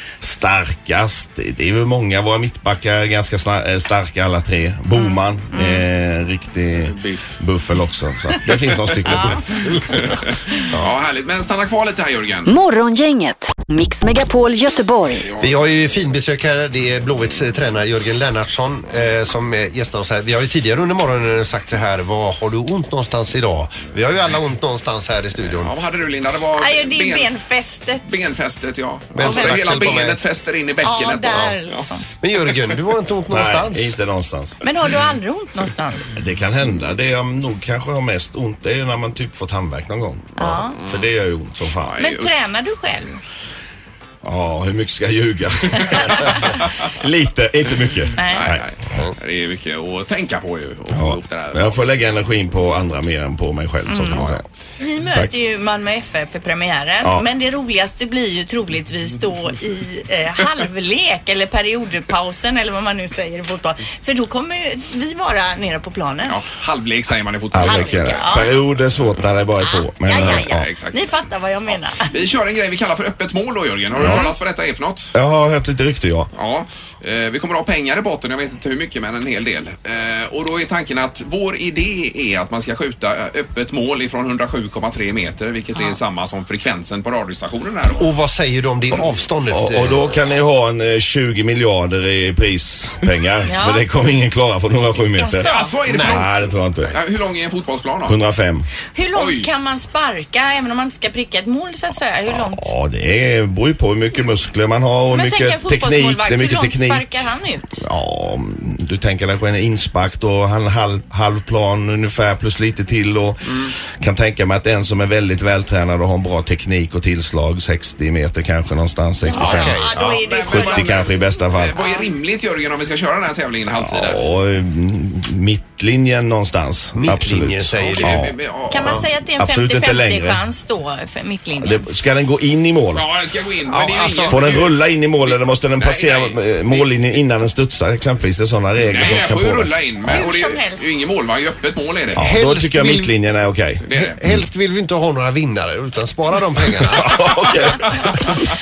Starkast, det det är väl många. Våra mittbackar är ganska sna- eh, starka alla tre. Boman, Mm. eh, riktig buffel också. Så att det finns några stycken. Ja, härligt. Men stanna kvar lite här Jörgen. Morgongänget, Mix Megapol Göteborg. Vi har ju finbesök här. Det är Blåvitts eh, tränare Jörgen Lennartsson eh, som eh, gästar oss här. Vi har ju tidigare under morgonen eh, sagt så här, vad har du ont någonstans idag? Vi har ju alla ont någonstans här i studion. Ja, vad hade du Linda? Det var Nej, det är ju ben- benfästet. benfästet ja. Men Alltså, strax hela till på mig. benet fäster in i bäckenet. Ja, där Ja. liksom. Men Jörgen, du har inte ont någonstans? Nej, inte någonstans. Men har du aldrig ont någonstans? Det kan hända. Det jag nog kanske har mest ont det är ju när man typ fått tandvärk någon gång. Ja. För det gör ju ont som fan. Men tränar du själv? Ja, hur mycket ska jag ljuga? Lite, inte mycket. Nej. Ja, Det är mycket att tänka på ju. Och få Ja. ihop det där. Jag får lägga energin på andra mer än på mig själv så kan man säga. Ni möter Tack. ju Malmö FF för premiären, Ja. men det roligaste blir ju troligtvis då i eh, halvlek eller periodpausen eller vad man nu säger i fotboll. För då kommer ju vi vara nere på planen. Ja, halvlek säger man i fotboll. Ja, det kan jag. Period är svårt när det bara är två. Men, Ah, eh, ja, ja. Exakt. Ni fattar vad jag menar. Vi kör en grej vi kallar för öppet mål då Jörgen. Har du hört vad detta är för något? Jag har hört lite rykte ja. Ja, eh, vi kommer att ha pengar i botten, jag vet inte hur mycket men en hel del. Eh, och då är tanken att vår idé är att man ska skjuta eh, öppet mål ifrån 107,3 meter vilket är samma som frekvensen på radiostationen här då. Och vad säger du om det avståndet? Och, och då kan ni ha en eh, 20 miljarder i prispengar. Ja. För det kommer ingen klara från 107 meter. Jaså? Jaså, Alltså, är det för Nej, det tror jag Ja, inte. Hur lång är en fotbollsplan då? 105. Hur långt Oj. kan man sparka även om man inte ska pricka ett mål så att säga? Hur långt? Ja, det är- beror ju på hur mycket muskler man har och hur Men tänk en mycket teknik. fotbollsmålvakt, Det är hur mycket långt teknik. sparkar han ut? Ja, du tänker dig en inspark och han halv, halv plan ungefär plus lite till och Mm. kan tänka mig att en som är väldigt vältränad och har en bra teknik och tillslag 60 meter kanske någonstans 65. Ja, okej. Ja, då är det ju 70 själva- kanske i bästa fall. Eh, Vad är rimligt Jörgen om vi ska köra den här tävlingen i halvtid? här? Ja, mm, mittlinjen någonstans. Absolut. säger du. Ja. Kan man säga att det är en Absolut inte längre. 50-50 chans då för mittlinjen? Det, ska den gå in i mål? Ja, den ska gå in. Men det är ju ingen... alltså, Får den rulla in i mål eller måste den passera eh, mållinjen innan den studsar exempelvis? Det är sådana regler Nej, som den kan får ju påverka. rulla in. Men, Ja. och det är ju ingen målvakt, ju öppet mål är det. Ja, då tycker jag mittlinjen är okej. Helst vill vi inte ha några vinnare utan spara de pengarna.